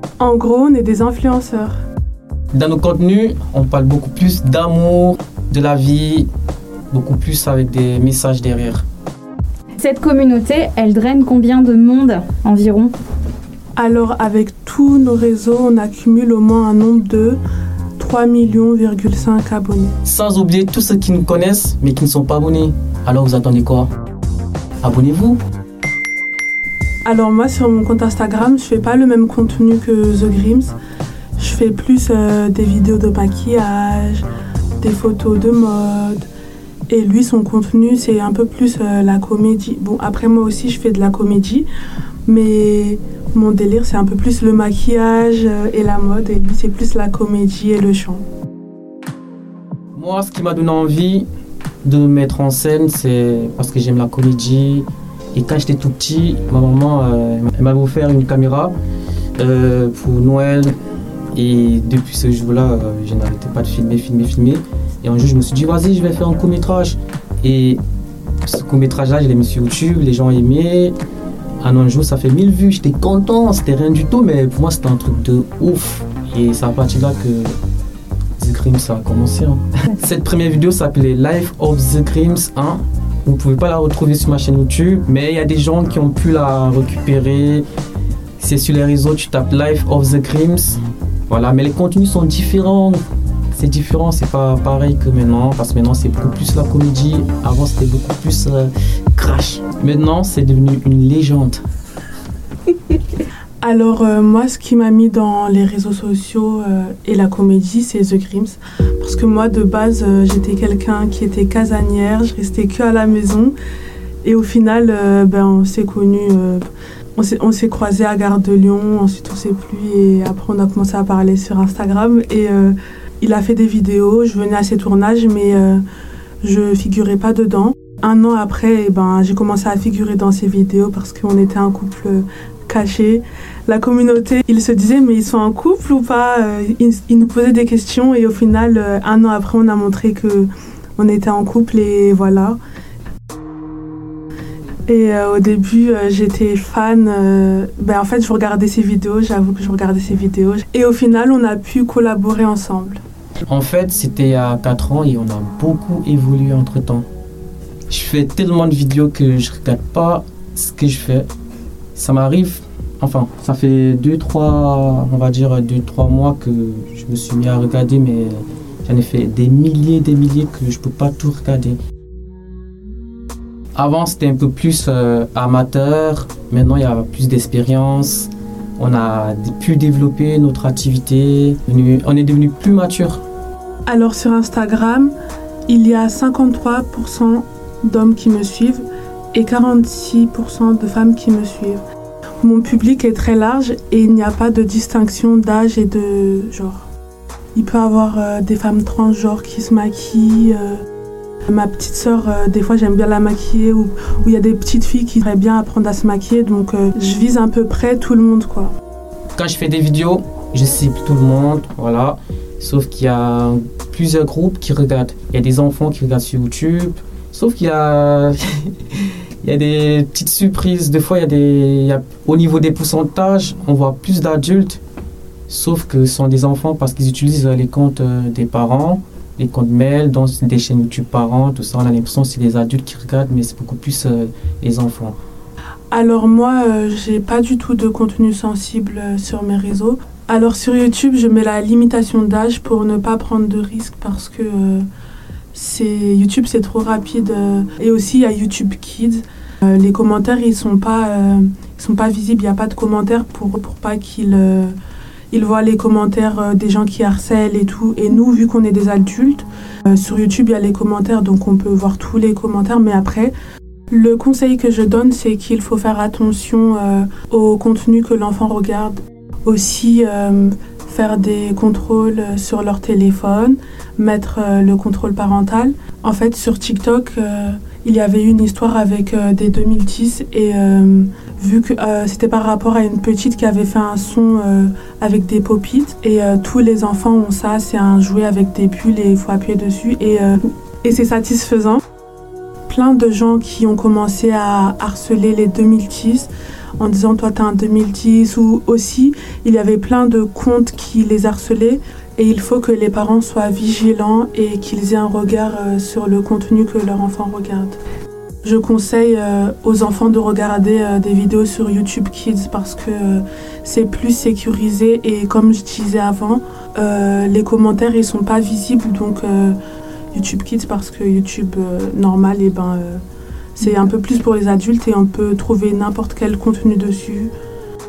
En gros, on est des influenceurs. Dans nos contenus, on parle beaucoup plus d'amour, de la vie, beaucoup plus avec des messages derrière. Cette communauté, elle draine combien de monde environ? Alors avec tous nos réseaux, on accumule au moins un nombre de 3 millions abonnés. Sans oublier tous ceux qui nous connaissent mais qui ne sont pas abonnés. Alors vous attendez quoi? Abonnez-vous. Alors moi sur mon compte Instagram, je fais pas le même contenu que The Grims. Je fais plus euh, des vidéos de maquillage, des photos de mode. Et lui, son contenu, c'est un peu plus euh, la comédie. Bon, après, moi aussi, je fais de la comédie. Mais mon délire, c'est un peu plus le maquillage euh, et la mode. Et lui, c'est plus la comédie et le chant. Moi, ce qui m'a donné envie de me mettre en scène, c'est parce que j'aime la comédie. Et quand j'étais tout petit, ma maman, elle m'avait offert une caméra pour Noël et depuis ce jour-là, euh, je n'arrêtais pas de filmer, filmer, filmer. Et un jour, je me suis dit, vas-y, je vais faire un court-métrage. Et ce court-métrage-là, je l'ai mis sur YouTube, les gens aimaient. un jour, ça fait 1000 vues, j'étais content, c'était rien du tout, mais pour moi, c'était un truc de ouf. Et c'est à partir de là que The Crims a commencé. Hein. Cette première vidéo s'appelait Life of the Crims 1. Vous ne pouvez pas la retrouver sur ma chaîne YouTube, mais il y a des gens qui ont pu la récupérer. C'est sur les réseaux, tu tapes Life of the Crims. Voilà, mais les contenus sont différents. C'est différent, c'est pas pareil que maintenant, parce que maintenant c'est beaucoup plus la comédie. Avant c'était beaucoup plus euh, crash. Maintenant c'est devenu une légende. Alors euh, moi, ce qui m'a mis dans les réseaux sociaux euh, et la comédie, c'est The Grims. Parce que moi, de base, j'étais quelqu'un qui était casanière, je restais que à la maison. Et au final, ben, on s'est connus on s'est croisés à Gare de Lyon, ensuite on s'est plus et après on a commencé à parler sur Instagram et euh, il a fait des vidéos, je venais à ses tournages mais euh, je figurais pas dedans. Un an après, eh ben, j'ai commencé à figurer dans ses vidéos parce qu'on était un couple caché. La communauté, ils se disaient mais ils sont en couple ou pas? Ils, ils, nous posaient des questions et au final, euh, un an après, on a montré que on était en couple et voilà. Et euh, au début, euh, j'étais fan. Euh, ben, en fait, je regardais ses vidéos, j'avoue que je regardais ses vidéos. Et au final, on a pu collaborer ensemble. En fait, c'était a 4 ans et on a beaucoup évolué entre temps. Je fais tellement de vidéos que je regarde pas ce que je fais. Ça m'arrive, enfin, ça fait 2-3, on va dire 2-3 mois que je me suis mis à regarder, mais j'en ai fait des milliers, des milliers que je peux pas tout regarder. Avant, c'était un peu plus euh, amateur. Maintenant, il y a plus d'expérience. On a pu développer notre activité. On est devenu plus mature. Alors, sur Instagram, il y a 53% d'hommes qui me suivent et 46% de femmes qui me suivent. Mon public est très large et il n'y a pas de distinction d'âge et de genre. Il peut y avoir euh, des femmes transgenres qui se maquillent. Euh, Ma petite sœur, euh, des fois, j'aime bien la maquiller ou il y a des petites filles qui aimeraient bien apprendre à se maquiller. Donc, je vise à peu près tout le monde, quoi. Quand je fais des vidéos, je cible tout le monde, voilà. Sauf qu'il y a plusieurs groupes qui regardent. Il y a des enfants qui regardent sur YouTube. Sauf qu'il y a, il y a des petites surprises. Des fois, y a des, au niveau des pourcentages, on voit plus d'adultes. Sauf que ce sont des enfants parce qu'ils utilisent les comptes euh, des parents les comptes mail, dans des chaînes YouTube parents, tout ça. On a l'impression que c'est les adultes qui regardent, mais c'est beaucoup plus euh, les enfants. Alors moi, euh, j'ai pas du tout de contenu sensible euh, sur mes réseaux. Alors sur YouTube, je mets la limitation d'âge pour ne pas prendre de risques parce que c'est YouTube c'est trop rapide et aussi il y a YouTube Kids. Les commentaires ils sont pas ils sont pas visibles, il n'y a pas de commentaires pour pour pas qu'ils ils voient les commentaires euh, des gens qui harcèlent et tout. Et nous, vu qu'on est des adultes, euh, sur YouTube, il y a les commentaires, donc on peut voir tous les commentaires. Mais après, le conseil que je donne, c'est qu'il faut faire attention euh, au contenu que l'enfant regarde. Aussi, faire des contrôles sur leur téléphone, mettre le contrôle parental. En fait, sur TikTok, il y avait eu une histoire avec des 2010 et vu que euh, c'était par rapport à une petite qui avait fait un son euh, avec des popites et euh, tous les enfants ont ça, c'est un jouet avec des bulles et il faut appuyer dessus et, et c'est satisfaisant. plein de gens qui ont commencé à harceler les 2010 en disant toi t'as un 2010 ou aussi il y avait plein de comptes qui les harcelaient et il faut que les parents soient vigilants et qu'ils aient un regard euh, sur le contenu que leur enfant regarde. Je conseille euh, aux enfants de regarder euh, des vidéos sur YouTube Kids parce que c'est plus sécurisé et comme je disais avant, les commentaires ils sont pas visibles donc YouTube Kids parce que YouTube normal et eh ben c'est un peu plus pour les adultes et on peut trouver n'importe quel contenu dessus.